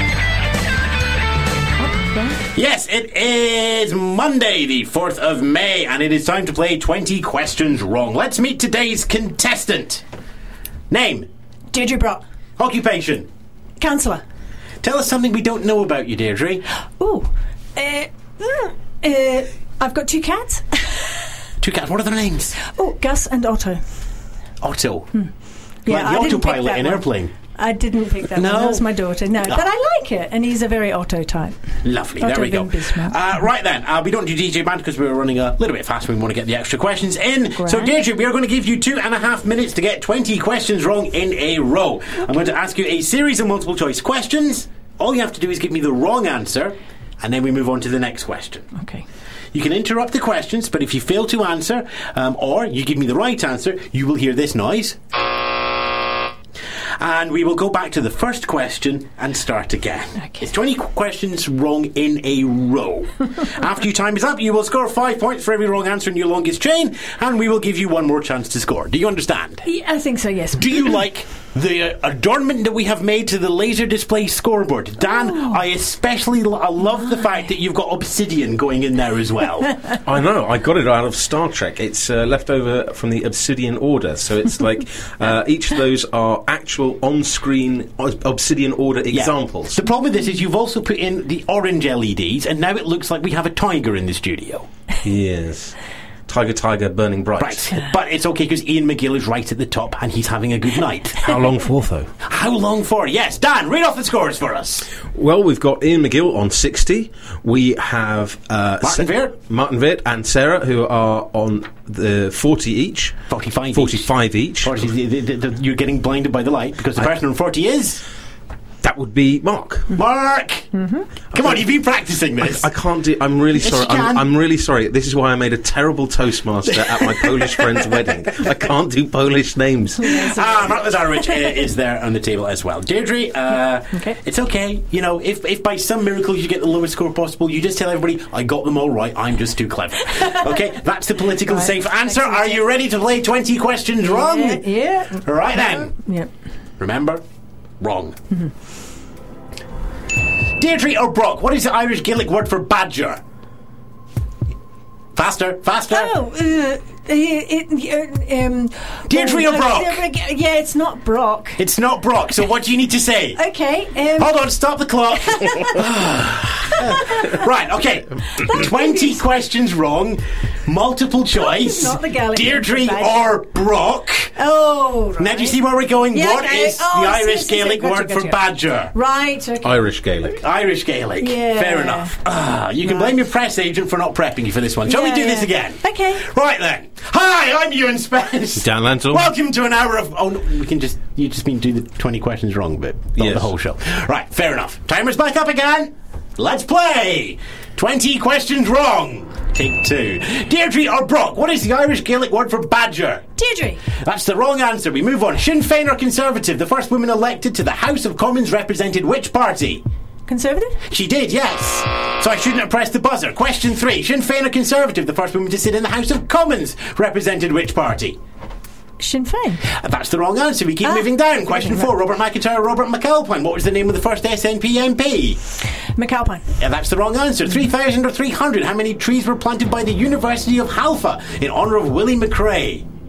Yes, it is Monday, the 4th of May, and it is time to play 20 questions wrong. Let's meet today's contestant. Name, Deirdre Brock, occupation. councillor. Tell us something we don't know about you, Deirdre. Ooh, uh, mm, uh, I've got two cats. Two cats, what are their names? Oh, Gus and Otto. Otto. Hmm. Yeah, like the I didn't pick autopilot that in one. airplane. I didn't pick that. No. Ah. one. that was my daughter. No, but I like it, and he's a very Otto type. Lovely, Otto there we go. von Bismarck. Uh, right then, uh, we don't do DJ Band because we were running a little bit fast. We want to get the extra questions in. So, Grand. Deirdre, we are going to give you two and a half minutes to get 20 questions wrong in a row. I'm going to ask you a series of multiple choice questions. All you have to do is give me the wrong answer, and then we move on to the next question. Okay. You can interrupt the questions, but if you fail to answer, um, or you give me the right answer, you will hear this noise. And we will go back to the first question and start again. Okay. It's 20 qu- questions wrong in a row. After your time is up, you will score five points for every wrong answer in your longest chain, and we will give you one more chance to score. Do you understand? Yeah, I think so. Yes. Do you like the uh, adornment that we have made to the laser display scoreboard? Dan, I especially l- I love the fact that you've got obsidian going in there as well. I know. I got it out of Star Trek. It's uh, left over from the Obsidian Order, so it's like uh, each of those are actual on-screen Ob- Obsidian Order Yeah. examples. The problem with this is you've also put in the orange LEDs, and now it looks like we have a tiger in the studio. Yes. Tiger, tiger, burning bright. Right, but it's okay because Ian McGill is right at the top, and he's having a good night. How long for, though? How long for? Yes, Dan, read off the scores for us. Well, we've got Ian McGill on 60. We have uh, Martin Sa- Veer. Martin Veer and Sarah, who are on the 40 each. 45 each. 45 each. Or is it- the- the- the- you're getting blinded by the light because the person on forty is That would be Mark. Mark. Come on, you've been practicing this. I can't do. I'm really Yes, sorry. you can. I'm, I'm really sorry. This is why I made a terrible toastmaster at my Polish friend's wedding. I can't do Polish names. Ah, Mark Lazarevich uh, is there on the table as well. Deirdre, uh, Okay. it's okay. You know, if, if by some miracle you get the lowest score possible, you just tell everybody, I got them all right, I'm just too clever. okay, that's the political Right. safe answer. Excellent. Are you ready to play 20 questions wrong? Yeah. Yeah. Right then. yeah. Remember, wrong. Mm-hmm. Deirdre or Brock, what is the Irish Gaelic word for badger? Faster, faster. Oh, uh, it, it, uh, um, Deirdre oh, or Brock? Yeah, it's not Brock. It's not Brock, so what do you need to say? Okay. Um, Hold on, stop the clock. right, okay. 20 questions wrong, multiple choice. not the Gaelic Deirdre word for or Brock. oh. Right. Now, do you see where we're going? Yeah, what Gaelic. is Oh, the I Irish see, I see, I see. Gaelic Gotcha, word for gotcha. badger? Right. Okay. Irish Gaelic. Irish Gaelic. Yeah. Fair enough. Ah, you can Right. blame your press agent for not prepping you for this one. Shall we Yeah, do this yeah. again? Okay. Right then. Hi, I'm Ewan Spence. Dan Lantle. Welcome to an hour of. Oh, no, we can just. You just mean do the 20 questions wrong, but not Yes. the whole show. Right, fair enough. Timer's back up again. Let's play. 20 questions wrong. Take two. Deirdre or Brock, what is the Irish Gaelic word for badger? Deirdre. That's the wrong answer. We move on. Sinn Féin or Conservative? The first woman elected to the House of Commons represented which party? Conservative. She did, yes. So I shouldn't have pressed the buzzer. Question three. Sinn Féin or Conservative? The first woman to sit in the House of Commons represented which party? Sinn Féin. Uh, That's the wrong answer. We keep Ah. moving down. Question Okay, four. Robert McIntyre, Robert McAlpine. What was the name of the first SNP MP? McAlpine. Uh, that's the wrong answer. 3,000 or 300. How many trees were planted by the University of Halfa in honour of Willie McRae?